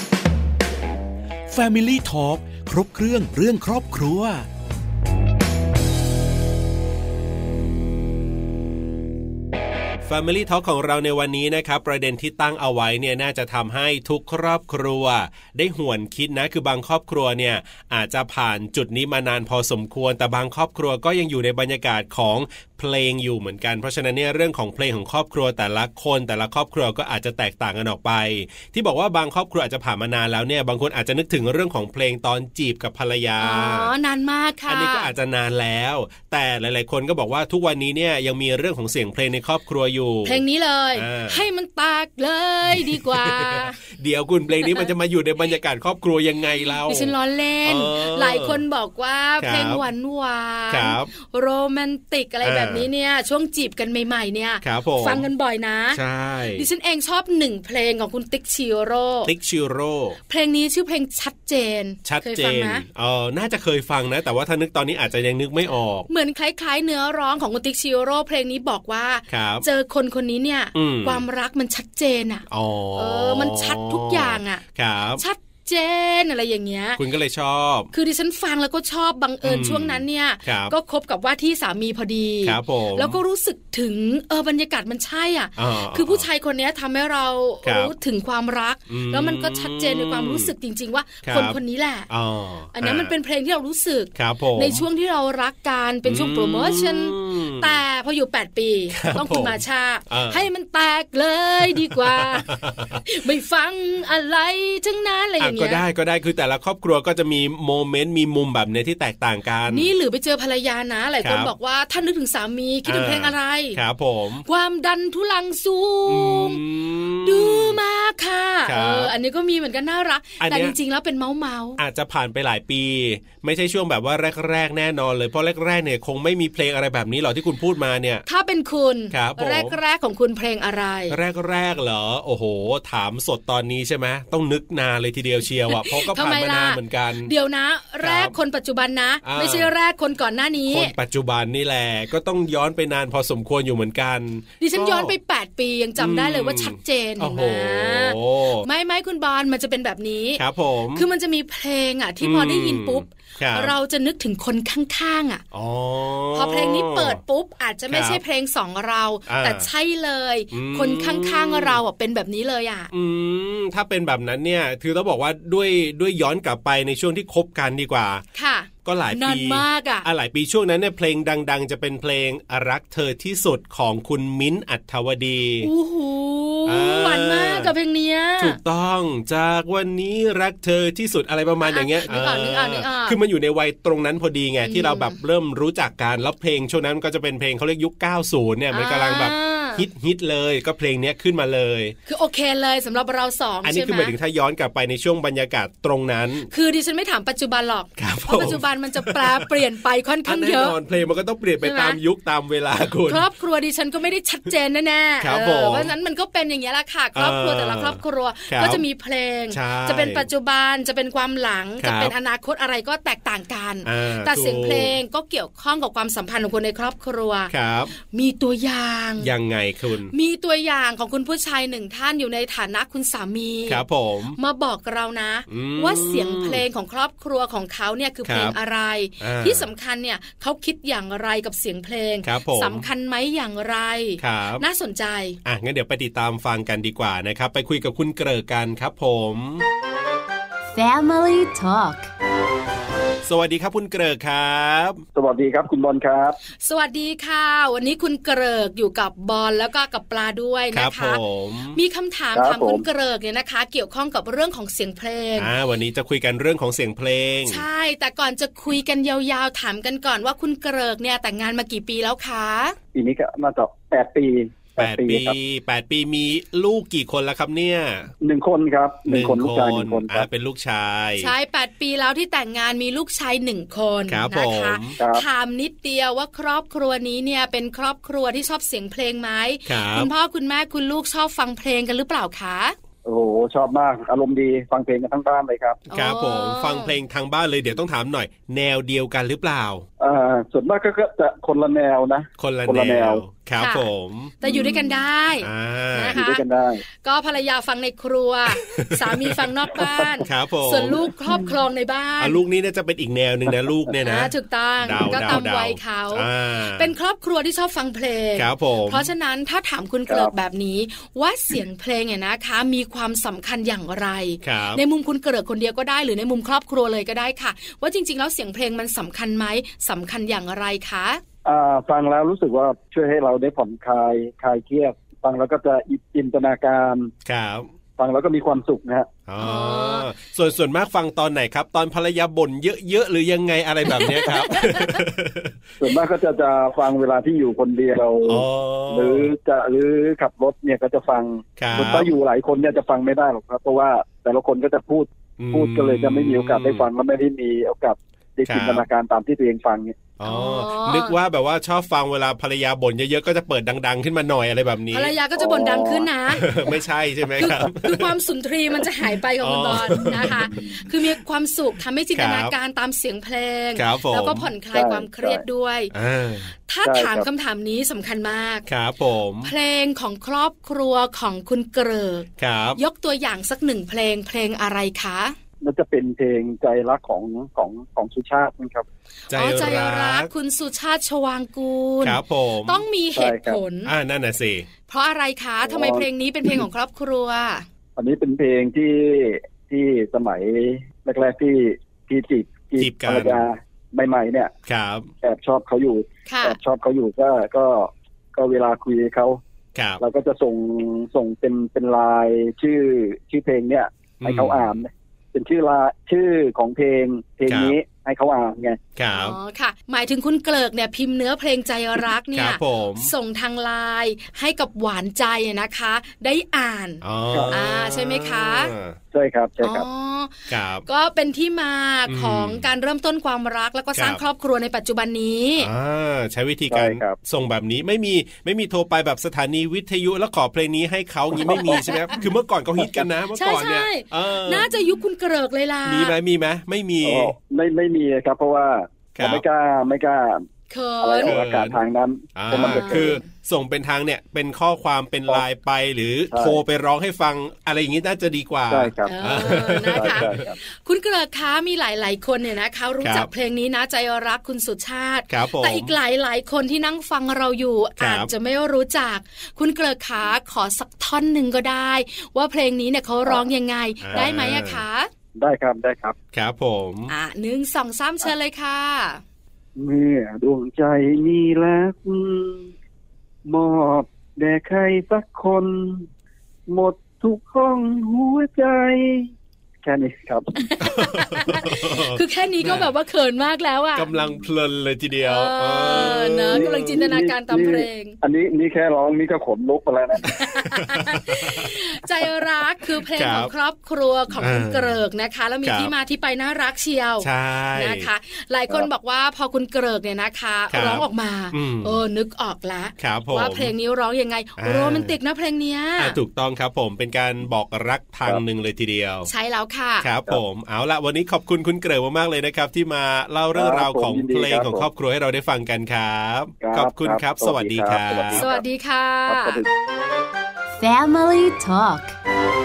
Family Talk ครบเครื่องเรื่องครอบครัว Family Talk ของเราในวันนี้นะครับ ประเด็นที่ตั้งเอาไว้เนี่ยน่าจะทำให้ทุกครอบครัว ได้หวนคิดนะคือบางครอบครัวเนี่ยอาจจะผ่านจุดนี้มานานพอสมควร แต่บางครอบครัวก็ยังอยู่ในบรรยากาศของเพลงอยู่เหมือนกันเพราะฉะนั้นเนี่ยเรื่องของเพลงของครอบครัวแต่ละคนแต่ละครอบครัวก็อาจจะแตกต่างกันออกไป ที่บอกว่าบางครอบครัวอาจจะผ่านมานานแล้วเนี่ยบางคนอาจจะนึกถึงเรื่องของเพลงตอนจีบกับภรรยา อ๋อนานมากค่ะ อันนี้ก็อาจจะนานแล้ว แต่หลาย ๆ คนก็บอกว่าทุกวันนี้เนี่ยยังมีเรื่องของเสียงเพลงในครอบครัวอยู่ เพลงนี้เลย อ่า ให้มันตากเลยดีกว่า เดี๋ยวคุณเพลงนี้มันจะมาอยู่ในบรรยากาศครอบครัวยังไงเรา ดิฉันล้อเล่น เออ หลายคนบอกว่า ครับ เพลงหวานหวานๆ ครับ โรแมนติกอะไร เออ แบบนี้เนี่ย ช่วงจีบกันใหม่ๆเนี่ย ครับผม ฟังกันบ่อยนะ ใช่ ดิฉันเองชอบหนึ่งเพลงของคุณติ๊กชิโร่ ติ๊กชิโร่ เพลงนี้ชื่อเพลงชัดเจน ชัด เคย เจ ฟัง น นะ เออน่าจะเคยฟังนะ แต่ว่าถ้านึกตอนนี้อาจจะยังนึกไม่ออก เหมือนคล้ายๆ เนื้อร้องของคุณติ๊กชิโร่เพลงนี้บอกว่า ครับ เจอคนคนนี้เนี่ย อืม ความรักมันชัดเจนอ่ะ อ๋อ เออมันชัดทุกอย่างอะ ครับ ชัดเจนอะไรอย่างเงี้ย คุณก็เลยชอบ คือดิฉันฟังแล้วก็ชอบบังเอิญ อืม ช่วงนั้นเนี่ย ครับ ก็คบกับว่าที่สามีพอดี ครับผม แล้วก็รู้สึกถึงเออบรรยากาศมันใช่อ่ะ อ่า คือผู้ชายคนเนี้ยทำให้เรา ครับ รู้ถึงความรัก อืม แล้วมันก็ชัดเจนในความรู้สึกจริง ๆ ว่า ครับ คนคนนี้แหละ อ๋อ อั อั นเนี้ยมันเป็นเพลงที่เรารู้สึก ครับผม ในช่วงที่เรารักกันเป็นช่วงโปรโมชั่น อืม แต่พออยู่ 8 ปี ครับ ต้องคุณ ผม มาชา เออ ให้มันแตกเลยดีก ว่า ไม่ฟังอะไรทั้งนั้นอะไรอ อ่ะ ย่าง ก็ เงี้ย ได้ก็ได้คือแต่ละครอบครัวก็จะมีโมเมนต์มีมุมแบบเนี้ยที่แตกต่างกัน นี่หรือไปเจอภรรยานะหลายคน ครับ บอกว่าท่านนึกถึงสามีคิดถึง อ่า เพลงอะไร ครับผม ความดันทุลังสูง อืม ดูมาก ากค่ะ ครับ เอออันนี้ก็มีเหมือนกันน่ารัก อันแต่เนี้ย จริงๆแล้วเป็นเมาส์เมาส์ อาจจะผ่านไปหลายปี ไม่ใช่ช่วงแบบว่าแรก ๆ แน่นอนเลยเพราะแรกๆเนี่ยคงไม่มีเพลงอะไรแบบนี้หรอกที่คุณพูดมาเนี่ย ถ้าเป็นคุณ ครับผม แรกๆของคุณเพลงอะไร แรกๆเหรอโอ้โห ถามสดตอนนี้ใช่ไหมต้องนึกนานเลยทีเดียวเชียวอ่ะเพราะก็ ทำ ผ่าน ไม มา ล่ะ นานเหมือนกัน เดี๋ยวนะ แรกคนปัจจุบันนะ อ่า ไม่ใช่แรกคนก่อนหน้านี้ คนปัจจุบันนี่แหละก็ต้องย้อนไปนานพอสมควรอยู่เหมือนกัน ดิฉันย้อนไป 8 ปียังจำได้เลยว่า อืม ชัดเจน โอ้ เห็น โห ไหมไม่ไม่คุณบอลมันจะเป็นแบบนี้ ครับผม คือมันจะมีเพลงอ่ะ ที่พอได้ยินปุ๊บ คบ เราจะนึกถึงคนข้างๆอ่ะ อ๋อ พอเพลงนี้เปิดปุ๊บ อาจจะไม่ ครับ ใช่เพลงสองเรา อ่า แต่ใช่เลย อืม คนข้างๆเราอ่ะเป็นแบบนี้เลยอ่ะ อืมถ้าเป็นแบบนั้นเนี่ยคือต้องบอกว่าด้วยด้วยย้อนกลับไปในช่วงที่คบกันดีกว่า ค่ะ ก็หลายปี นานมากอะ หลายปีช่วงนั้นเนี่ยเพลงดัง ๆ จะเป็นเพลงรักเธอที่สุดของคุณมิ้นท์อัทวดี โอ้โห อ่า หวานมากกับเพลงเนี้ย ถูกต้องจากวันนี้รักเธอที่สุดอะไรประมาณอย่างเงี้ย อ่ะนึกออกนึกออกนึกออก คือมันอยู่ในวัยตรงนั้นพอดีไงที่ อืม เราแบบเริ่มรู้จักกันแล้วเพลงช่วงนั้นก็จะเป็นเพลงเขาเรียกยุค 90 เนี่ยมันกำลังแบบ อ่า ฮิตฮิตๆเลย ก็เพลงเนี้ยขึ้นมาเลย คือโอเคเลยสำหรับเราสอง อันนี้ ใช่ คือห ไหม มายถึงถ้าย้อนกลับไปในช่วงบรรยากาศตรงนั้น คือดิฉันไม่ถามปัจจุบันหรอก ครับ เพราะ ผม ปัจจุบันมันจะแปลเปลี่ยนไปค่อน อั ข้านง แน่ เยอะ นอนเพลงมันก็ต้องเปลี่ยนไป ใช่ไหม ตามยุคตามเวลาคุณ ครอบครัวดิฉันก็ไม่ได้ชัดเจนแน่ๆ ครับ เออ ผม เพราะฉะนั้นมันก็เป็นอย่างนี้ยแหละค่ะ ครอบครัว เออ แต่ละครอบครัว ครับ ก็จะมีเพลง ใช่ จะเป็นปัจจุบันจะเป็นความหลัง ครับ จะเป็นอนาคตอะไรก็แตกต่างกัน อ่า แต่เสียง ถูก เพลงก็เกี่ยวข้องกับความสัมพันธ์ของคนในครอบครัว ครับ มีตัวอย่าง ยังไงคุณ มีตัวอย่างของคุณผู้ชายหนึ่งท่านอยู่ในฐานะคุณสามี ครับผม มาบอกเรานะ อืม ว่าเสียงเพลงของครอบครัวของเขาเนี่ยคือ ครั เพ บ ลงอะไร อ่า ที่สำคัญเนี่ยเขาคิดอย่างไรกับเสียงเพลง ครับผม สำคัญไหมอย่างไร ครับ น่าสนใจ อ่ะงั้นเดี๋ยวไปติดตามฟังกันดีกว่านะครับ ไปคุยกับคุณเกริกกันครับผม Family Talk สวัสดีครับคุณเกริกครับ สวัสดีครับคุณบอลครับ สวัสดีค่ะ วันนี้คุณเกริกอยู่กับบอลแล้วก็กับปลาด้วย ครั นะคะ ผม มีคำถาม ครับ ถามคุณ ผม เกริกเนี่ยนะคะ เกี่ยวข้องกับเรื่องของเสียงเพลง อ่า วันนี้จะคุยกันเรื่องของเสียงเพลง ใช่ แต่ก่อนจะคุยกันยาวๆถามกันก่อนว่าคุณเกริกเนี่ยแต่งงานมากี่ปีแล้วคะ ปีนี้ก็น่าจะแปดปี 8 ปี ครับ 8 ปีมีลูกกี่คนแล้วครับเนี่ย หนึ่งคนครับหนึ่งคนลูกชายหนึ่งคนค อ่า รับ เป็นลูกชาย ใช่แปดปีแล้วที่แต่งงานมีลูกชายหนึ่งคน ครับผ นะคะ ม ครับ ถามนิดเดียวว่าครอบครัวนี้เนี่ยเป็นครอบครัวที่ชอบเสียงเพลงไหม ครับ ณพ่อคุณแม่คุณลูกชอบฟังเพลงกันหรือเปล่าคะ โอ้โหชอบมากอารมณ์ดีฟังเพลงกันทั้งบ้านเลยครับ ครับผม อ๋อ ฟังเพลงทางบ้านเลยเดี๋ยวต้องถามหน่อย แนวเดียวกันหรือเปล่า เอ่อส่วนมากก็จะคนละแนวนะ คนละ คน แน ละแน ว ว ครับ ค่ะ ผม แต่อยู่ด้วยกันได้ อ่า นะ อ คะ ยู่ด้วยกันได้ ก็ภรรยาฟังในค รัว สามีฟังนอกบ้าน ครับผม ส่วนลูกครอบครองในบ้าน อ่ะลูกนี่น่าจะเป็นอีกแนวหนึ่งนะลูกเนี่ยนะ อ่าถูกต้อง เดา ก็ เด ตาม เด วัยเขา อ่ เป็นครอบครัวที่ชอบฟังเพลง ครับผม เพราะฉะนั้นถ้าถามคุณเกริกแบบนี้ ว่าเสียงเพลงเนี่ยนะคะ มีความสำคัญอย่างไร ครับ ในมุมคุณเกริกคนเดียวก็ได้หรือในมุมครอบครัวเลยก็ได้ค่ะ ว่าจริง ๆ แล้วเสียงเพลงมันสำคัญไหมสำคัญอย่างไรคะ อ่าฟังแล้วรู้สึกว่าช่วยให้เราได้ผ่อนคลายคลายเครียดฟังแล้วก็จะอิจินตนาการ ครับ ฟังแล้วก็มีความสุขนะฮะ อ๋อ อ๋อ ส่วนส่วนมากฟังตอนไหนครับ ตอนภรรยาบ่นเยอะๆหรือยังไงอะไรแบบเนี้ยครับ ส่วนมากก็จะจะฟังเวลาที่อยู่คนเดียว อ๋อ หรือจะหรือขับรถเนี่ยก็จะฟัง ครับ ส่วนถ้าอยู่หลายคนเนี่ยจะฟังไม่ได้หรอกครับ เพราะว่าแต่ละคนก็จะพูด ม พูดก็เลยจะไม่มีโอกาสได้ฟังและไม่ได้มีโอกาสได้ ครับ จินตนาการตามที่ตัวเองฟังเนี่ย อ๋อ อ๋อ นึกว่าแบบว่าชอบฟังเวลาภรรยาบ่นเยอะๆก็จะเปิดดัง ๆ ขึ้นมาหน่อยอะไรแบบนี้ ภรรยาก็จะบ่นดังขึ้นนะ ไม่ใช่ใช่ไหม คือ ครับ คือความสุนทรีมันจะหายไปกับคุณ อ๋ บ อ อลนะคะ คือมีความสุขทำให้จินตนาการตามเสียงเพลง ครับผม แล้วก็ผ่อนคลายความเครียดด้วย อ่า ถ้าถามคำถามนี้สำคัญมาก ครับผม เพลงของครอบครัวของคุณเกริก ครับ ยกตัวอย่างสักหนึ่งเพลงเพลงอะไรคะ มันจะเป็นเพลงใจรักของของของสุชาตินะครับ ใจ อ๋อใจ รั รั ก กคุณสุชาติชวางกูล ครับผม ต้องมีเหตุผล อ่านั่นน่ะสิ เพราะอะไรคะทำไม อ๋อ เพลงนี้เป็นเพลงของครอบครัว อันนี้เป็นเพลงที่ที่สมัยแรกๆที่ที่จีบ จีบกัน ภรรยาใหม่ๆเนี่ย ครับ แอบชอบเขาอยู่ ค่ะ แอบชอบเขาอยู่ก็ก็ก็เวลาคุยกับเขา ครับ เราก็จะส่งส่งเป็นเป็นลายชื่อชื่อเพลงเนี่ยให้เขา ม อ่านเป็นชื่อลาชื่อของเพลงเพลง ครับ นี้ ให้เขาอ่านไง ครับ อ๋อค่ะ หมายถึงคุณเกลิกเนี่ยพิมพ์เนื้อเพลงใจรัก ค เนี่ยรับผม ส่งทางไลน์ให้กับหวานใจนะคะ ได้อ่าน อ๋อ อ่าใช่ไหมคะ ใช่ครับใช่ อ๋ ครับ อ ครับ ก็เป็นที่มา อืม ของการเริ่มต้นความรักแล้วก็สร้าง ครับ ครอบครัวในปัจจุบันนี้ อ่าใช้วิธีการ ใช่ครับ ส่งแบบนี้ไม่มีไม่มีโทรไปแบบสถานีวิทยุแล้วขอเพลงนี้ให้เขาอย่างนี้ไม่มีใช่ไหมครับคือเมื่อก่อนเขาฮิตกันนะเมื่อก่อนเนี่ย ใช่ใช่ เออ น่าจะยุคคุณเกริกเลยล่ะ มีไหมมีไหมไม่มี อ๋อไม่ไม่มีครับ เพราะว่า ครับ ไม่กล้าไม่กล้า เขิ อะไร น ออกอากาศทางนั้น อ่า เพราะมันจะ คืคืเกิอ ด ส่งเป็นทางเนี่ยเป็นข้อความเป็นไลน์ไปหรือ ใช่ โทรไปร้องให้ฟังอะไรอย่างนี้น่าจะดีกว่า ใช่ครับ เออนะคะ ใช่ครับ คุณเกริกคะมีหลาย ๆ คนเนี่ยนะคะรู้จักครับ เพลงนี้นะใจรักคุณสุชาติ ครับผม แต่อีกหลายหลายๆคนที่นั่งฟังเราอยู่ ครับ อาจจะไม่รู้จัก คุณเกริกขาขอสักท่อนหนึ่งก็ได้ ว่าเพลงนี้เนี่ยเขาร้องยังไง ได้ไหมอะคะ ได้ครับได้ครับ ครับผม อ่ะหนึ่งสองสามเชิญเลยค่ะ เมื่อดวงใจมีรัก มอบแด่ใครสักคน หมดทุกข้องหัวใจ แค่นี้ครับ คือแค่นี้ก็แบบว่าเขินมากแล้วอะ กำลังเพลินเลยทีเดียว เออ เอ เนอะ อ กำลังจินตนาการตามเพลง อันนี้นี่แค่ร้องนี่ก็ขนลุกไปแล้วนะ ใจรักคือเพลง ครับ ของครอบครัวของคุณ เออ เกริกนะคะ แล้วมี ครับ ที่มาที่ไปน่ารักเชียว ใช่ นะคะ หลายคนบอกว่าพอคุณเกริกเนี่ยนะคะ ครับ ร้องออกมา อืม เออนึกออกละ ครับผม ว่าเพลงนี้ร้องยังไง อ่า โรแมนติกนะเพลงเนี้ย อ่ะถูกต้องครับผมเป็นการบอกรักทาง ครับ หนึ่งเลยทีเดียว ใช่แล้วค่ะ ครับผมเอาละวันนี้ขอบคุณคุณเกริกมากๆเลยนะครับ ที่มาเล่าเรื่อง ครับ ราวของ ผมยินดี เพลง ครับ ของ ผม ครอบครัวให้เราได้ฟังกันครับ ครับ ขอบคุณครับ ครับ สวัสดีครั สวับสดี ส รับ วัสดีค่ะ ครับขอบคุณ Family Talk